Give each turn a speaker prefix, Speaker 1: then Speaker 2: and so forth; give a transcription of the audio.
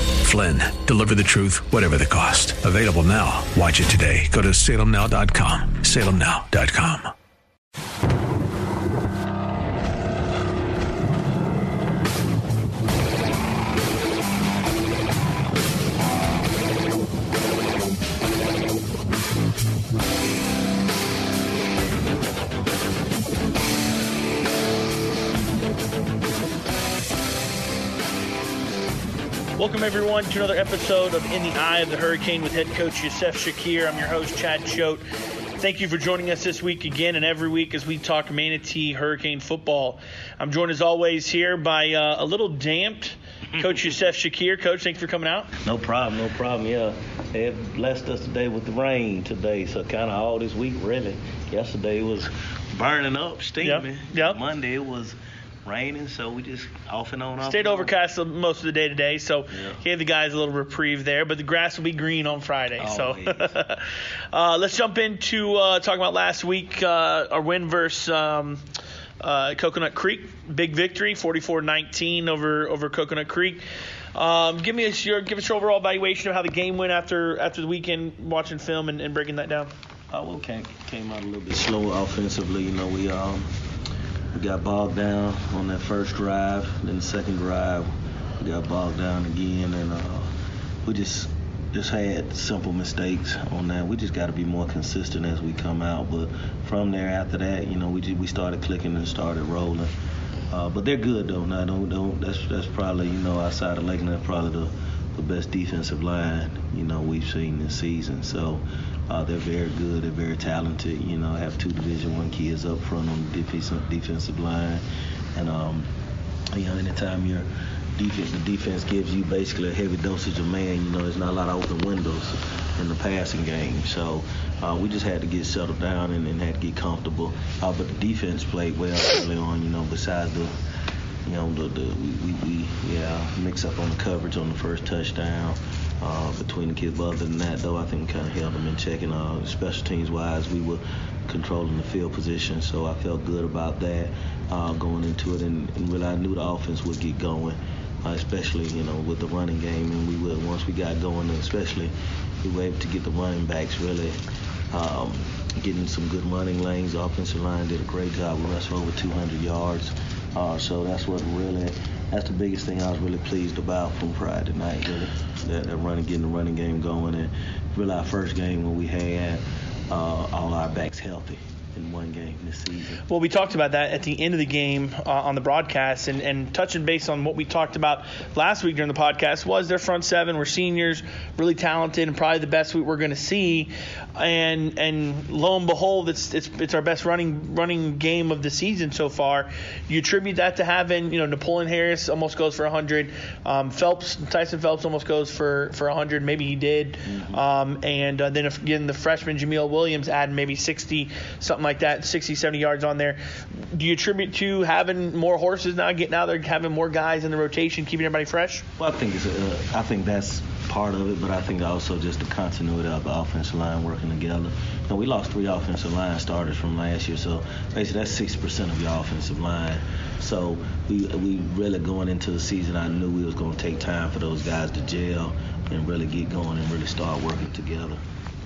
Speaker 1: Flynn, deliver the truth, whatever the cost. Available now. Watch it today. Go to salemnow.com. Salemnow.com.
Speaker 2: Welcome, everyone, to another episode of In the Eye of the Hurricane with head coach Yusuf Shakir. I'm your host, Chad Choate. Thank you for joining us this week again and every week as we talk Manatee Hurricane football. I'm joined, as always, here by uh, a little damped Coach Yusuf Shakir. Coach, thanks for coming out.
Speaker 3: No problem, no problem. Yeah, have blessed us today with the rain today, so kind of all this week, really. Yesterday was burning up, steaming.
Speaker 2: Yep, yep.
Speaker 3: Monday it was raining, so we just off and on. Off
Speaker 2: Stayed
Speaker 3: and on.
Speaker 2: overcast most of the day today, so
Speaker 3: Yeah.
Speaker 2: gave the guys a little reprieve there. But the grass will be green on Friday. So uh, let's jump into uh, talking about last week, uh, our win versus um, uh, Coconut Creek. Big victory, 44-19 over over Coconut Creek. Um, give me a, your give us your overall evaluation of how the game went after after the weekend, watching film and, and breaking that down.
Speaker 3: Uh, well, came, came out a little bit slow offensively. You know, we um we got bogged down on that first drive. Then the second drive, we got bogged down again, and uh, we just just had simple mistakes on that. We just got to be more consistent as we come out. But from there, after that, you know, we just, we started clicking and started rolling. Uh, but they're good though. Now, don't don't that's that's probably you know outside of Lakeland, probably the the best defensive line you know we've seen this season. So uh, they're very good. They're very talented. You know, have two Division One kids up front on the defensive defensive line, and um, you know, anytime your defense the defense gives you basically a heavy dosage of man, you know, there's not a lot of open windows in the passing game. So uh, we just had to get settled down and, and had to get comfortable. Uh, but the defense played well early on. You know, besides the you know, the, the we, we, yeah mix up on the coverage on the first touchdown uh, between the kids. But other than that, though, I think we kind of held them in check. And uh, special teams wise, we were controlling the field position, so I felt good about that uh, going into it. And, and really, I knew the offense would get going, uh, especially you know with the running game. And we would once we got going, especially we were able to get the running backs really. Um, getting some good running lanes. The offensive line did a great job. We rushed for over 200 yards. Uh, so that's what really, that's the biggest thing I was really pleased about from Friday night, really. That, that running, getting the running game going. And really our first game when we had uh, all our backs healthy in one game this season.
Speaker 2: Well, we talked about that at the end of the game uh, on the broadcast, and, and touching base on what we talked about last week during the podcast was their front seven were seniors, really talented, and probably the best we we're going to see. And and lo and behold, it's, it's it's our best running running game of the season so far. You attribute that to having you know Napoleon Harris almost goes for 100, um, Phelps Tyson Phelps almost goes for for 100, maybe he did, um, and uh, then again the freshman Jameel Williams adding maybe 60 something like that, 60 70 yards on there. Do you attribute to having more horses now, getting out there, having more guys in the rotation, keeping everybody fresh?
Speaker 3: Well, I think it's uh, I think that's part of it, but I think also just the continuity of the offensive line working together. You we lost three offensive line starters from last year, so basically that's six percent of your offensive line. So we we really going into the season, I knew we was going to take time for those guys to gel and really get going and really start working together.